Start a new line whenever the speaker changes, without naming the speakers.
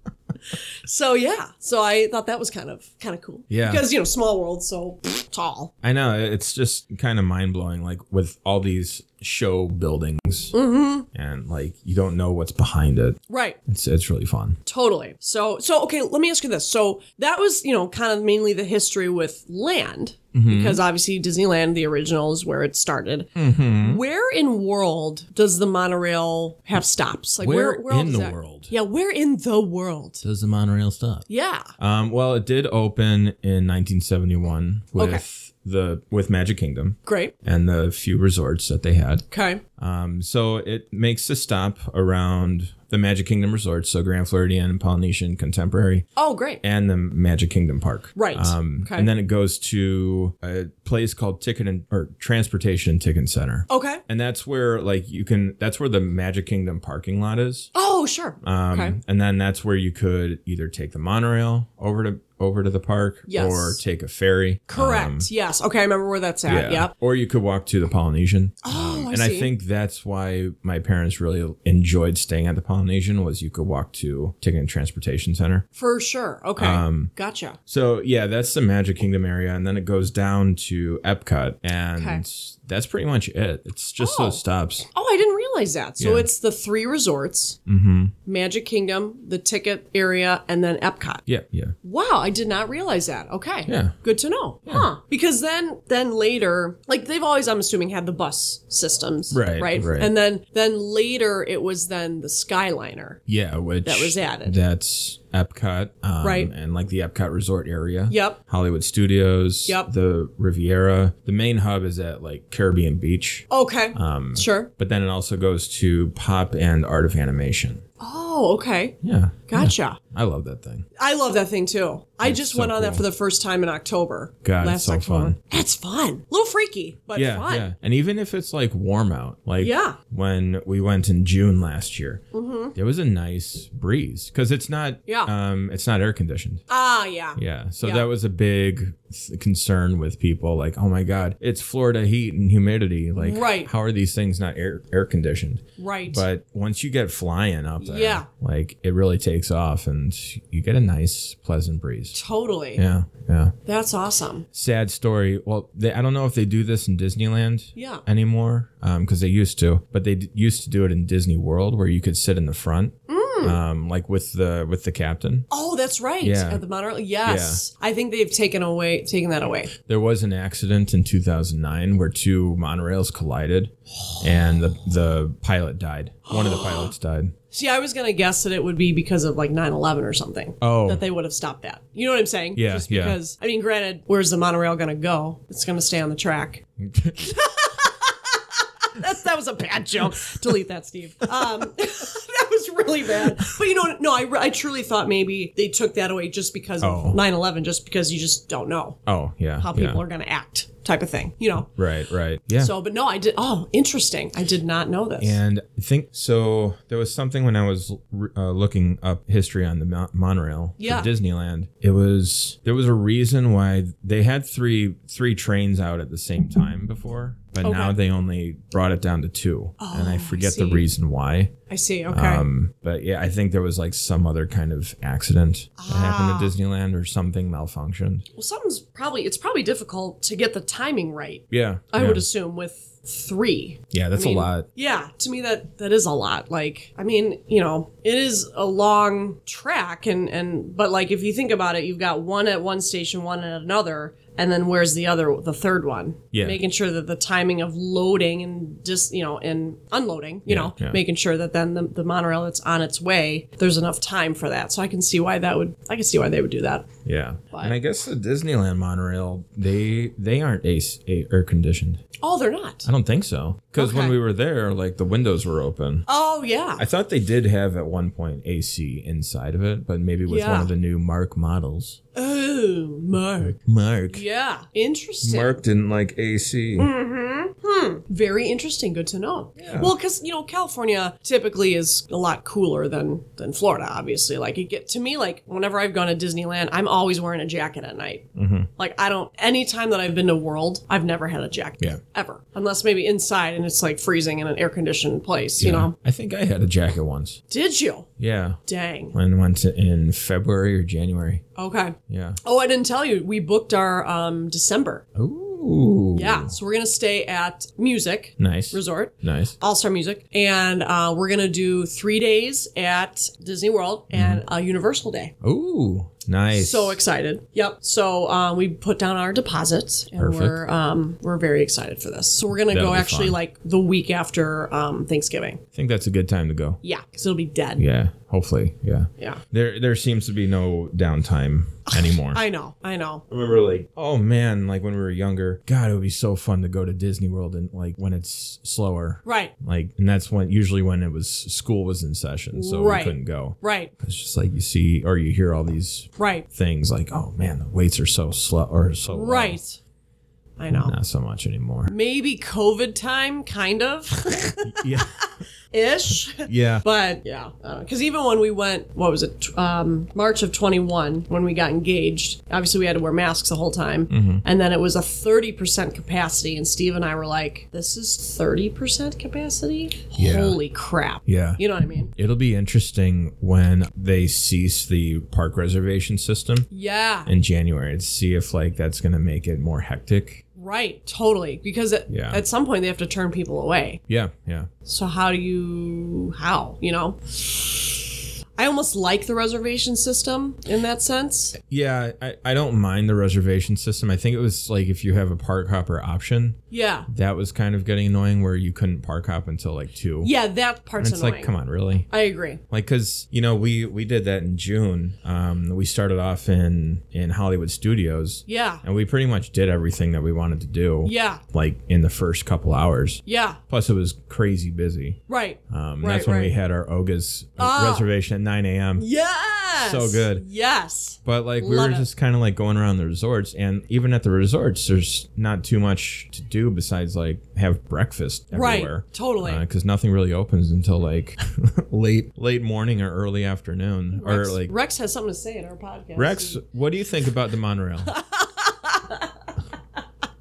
so yeah, so I thought that was kind of kind of cool.
Yeah.
because you know, small world, so tall.
I know. It's just kind of mind blowing, like with all these show buildings
Mm-hmm.
and like you don't know what's behind it.
Right,
It's, it's really fun.
totally. So so okay, let me ask you this. So that was you know kind of mainly the history with land
Mm-hmm.
because obviously Disneyland, the original, is where it started.
Mm-hmm.
Where in world does the monorail have stops? Like
Where
where, all
in
does
the
that-
world?
Yeah, where in the world?
Does the monorail stop?
Yeah.
Um, well, it did open in 1971 with
Okay.
the with Magic Kingdom
Great.
and the few resorts that they had.
Okay.
Um, so it makes a stop around the Magic Kingdom resorts, so Grand Floridian, Polynesian, Contemporary,
Oh, great.
and the Magic Kingdom Park.
Right.
Um,
Okay.
And then it goes to a place called Ticket and or Transportation and Ticket Center.
Okay.
And that's where like you can that's where the Magic Kingdom parking lot is.
Oh, sure.
Um,
okay.
And then that's where you could either take the monorail over to over to the park,
Yes.
or take a ferry.
Correct.
Um,
yes. Okay, I remember where that's at.
yeah.
Yep.
Or you could walk to the Polynesian.
Oh, I
and
see.
I think that's why my parents really enjoyed staying at the Polynesian was you could walk to Ticket and Transportation Center.
For sure. Okay.
Um,
gotcha.
So yeah, that's the Magic Kingdom area, and then it goes down to Epcot, and
Okay.
that's pretty much it. It's just
Oh.
those stops.
Oh, I didn't realize that. So
Yeah.
it's the three resorts
Mm-hmm.
Magic Kingdom, the ticket area, and then Epcot.
Yeah, yeah,
Wow, I did not realize that. Okay.
Yeah.
Good to know. Huh. Because then then later, like they've always I'm assuming had the bus systems.
Right,
Right.
right.
And then then later it was then the Skyliner.
yeah. Which
That was added.
That's Epcot, um,
Right.
And like the Epcot Resort area.
Yep.
Hollywood Studios.
Yep.
The Riviera. The main hub is at like Caribbean Beach.
Okay.
Um,
sure.
But then it also goes to Pop and Art of Animation.
Oh, okay.
Yeah.
Gotcha.
I love that thing.
I love that thing too. I just
so
went on that
cool.
for the first time in October.
God, it's so fun.
It's fun. A little freaky, but
Yeah,
fun.
yeah. And even if it's like warm out, like
Yeah. Mm-hmm.
when we went in June last year, there was a nice breeze because it's not
Yeah.
um it's not air conditioned.
Ah, yeah.
Yeah. So
Yeah.
that was a big th- concern with people like, "Oh my god, it's Florida heat and humidity. Like
Right.
how are these things not air air conditioned?"
Right.
But once you get flying up there,
Yeah.
like it really takes off and you get a nice pleasant breeze.
totally.
Yeah. Yeah.
That's awesome.
sad story. Well, they, I don't know if they do this in Disneyland
Yeah.
um, anymore because they used to, but they d- used to do it in Disney World where you could sit in the front um, like with the with the captain.
Oh, that's right.
Yeah.
At the Monterey. Yes. I think they've taken away taken that away.
There was an accident in 2009 where two monorails collided, and the the pilot died. One of the pilots died.
See, I was going to guess that it would be because of like 9/11 or something.
Oh.
That they would have stopped that. You know what I'm saying?
Yeah,
Just
yeah.
because I mean, granted, where's the monorail going to go? It's going to stay on the track. That's, that was a bad joke. Delete that, Steve. Um, that was really bad. But you know, what? no, I, re- I truly thought maybe they took that away just because
Oh.
of 9/11, just because you just don't know
Oh yeah,
how people are going to act, type of thing. You know.
Right, right, yeah.
So, but no, I did. Oh, interesting. I did not know this.
And I think so. There was something when I was uh, looking up history on the mon- monorail
Yeah.
for Disneyland. It was there was a reason why they had three three trains out at the same time before, but now
Okay. Oh,
they only brought it down to two. and I forget the
see.
reason why.
I see. Okay.
Um, but yeah, I think there was like some other kind of accident that
Ah.
happened at Disneyland or something malfunctioned.
well, something's probably. It's probably difficult to get the timing right.
Yeah,
I
yeah.
would assume with three.
Yeah, that's
I mean,
a lot.
Yeah, to me that that is a lot. Like, I mean, you know, it is a long track, and and but like if you think about it, you've got one at one station, one at another, and then where's the other, the third one?
Yeah.
making sure that the timing of loading and just you know and unloading, you
Yeah,
know,
yeah.
making sure that then the, the monorail that's on its way, there's enough time for that. So I can see why that would, I can see why they would do that.
Yeah, and I guess the Disneyland monorail they they aren't ace air conditioned.
Oh, they're not.
I don't think so. Because when
Okay.
we were there, like the windows were open.
Oh yeah.
I thought they did have at one point AC inside of it, but maybe with one
Yeah.
of the new Mark models.
Oh, Mark.
Mark.
Yeah, Mm, interesting.
Mark didn't like AC.
Very interesting. Good to know. Well, because you know California typically is a lot cooler than than Florida. Obviously, like it get to me like whenever I've gone to Disneyland, I'm always wearing a jacket at night. Like I don't. Any time that I've been to World, I've never had a jacket.
Yeah.
Ever, unless maybe inside and it's like freezing in an air conditioned place. You know?
I think I had a jacket once.
Did you?
Yeah.
Dang.
When went to, in February or January.
Okay.
Yeah.
Oh, I didn't tell you. We booked our um December.
Oh. Ooh.
Yeah. So we're gonna stay at Music
Nice.
Resort.
Nice.
All Star Music, and uh, we're gonna do three days at Disney World and a Universal Day.
Ooh. Mm-hmm. Nice.
So excited! Yep. So um, we put down our deposits, and
Perfect.
we're um, we're very excited for this. So we're gonna
That'll
go
be
actually
fun.
like the week after um, Thanksgiving.
I think that's a good time to go.
Yeah, because it'll be dead. Yeah.
Yeah. Hopefully. Yeah. There there seems to be no downtime anymore.
I know. I know.
I remember like oh man like when we were younger god it would be so fun to go to disney world and like when it's slower
Right.
like and that's when usually when it was school was in session so
Right.
we couldn't go
Right.
it's just like you see or you hear all these
Right.
things like oh man the waits are so slow or so low.
Right. I know.
not so much anymore
Maybe COVID time, kind of
yeah
ish.
yeah
But yeah, because even when we went, what was it, tw- um, March of 21, when we got engaged, obviously we had to wear masks the whole time.
Mm-hmm.
And then it was a 30% capacity. And Steve and I were like, this is 30% capacity?
Yeah.
Holy crap.
yeah
You know what I mean?
it'll be interesting when they cease the park reservation system
Yeah,
in january to see if like that's gonna make it more hectic
right. Totally. Because at,
Yeah.
at some point they have to turn people away.
yeah yeah
So how do you, how, you know? I almost like the reservation system in that sense.
Yeah, I, I don't mind the reservation system. I think it was like if you have a park hopper option,
Yeah.
that was kind of getting annoying where you couldn't park hop until like two.
Yeah, that
And
part's
it's
annoying.
like, come on, really?
I agree.
Like, cause you know we we did that in June. Um, we started off in in Hollywood Studios,
Yeah.
and we pretty much did everything that we wanted to do.
Yeah.
Like in the first couple hours.
Yeah.
Plus, it was crazy busy.
Right.
Um,
Right,
that's when we
right.
had our Oga's
Ah.
reservation at 9 a.m.
Yes.
So good.
Yes.
But like we
Love
were
it.
just kind of like going around the resorts, and even at the resorts, there's not too much to do besides like have breakfast
Right.
everywhere. Uh,
Totally.
Because nothing really opens until like late late morning or early afternoon
Rex,
or like
Rex has something to say in our podcast.
Rex. What do you think about the monorail?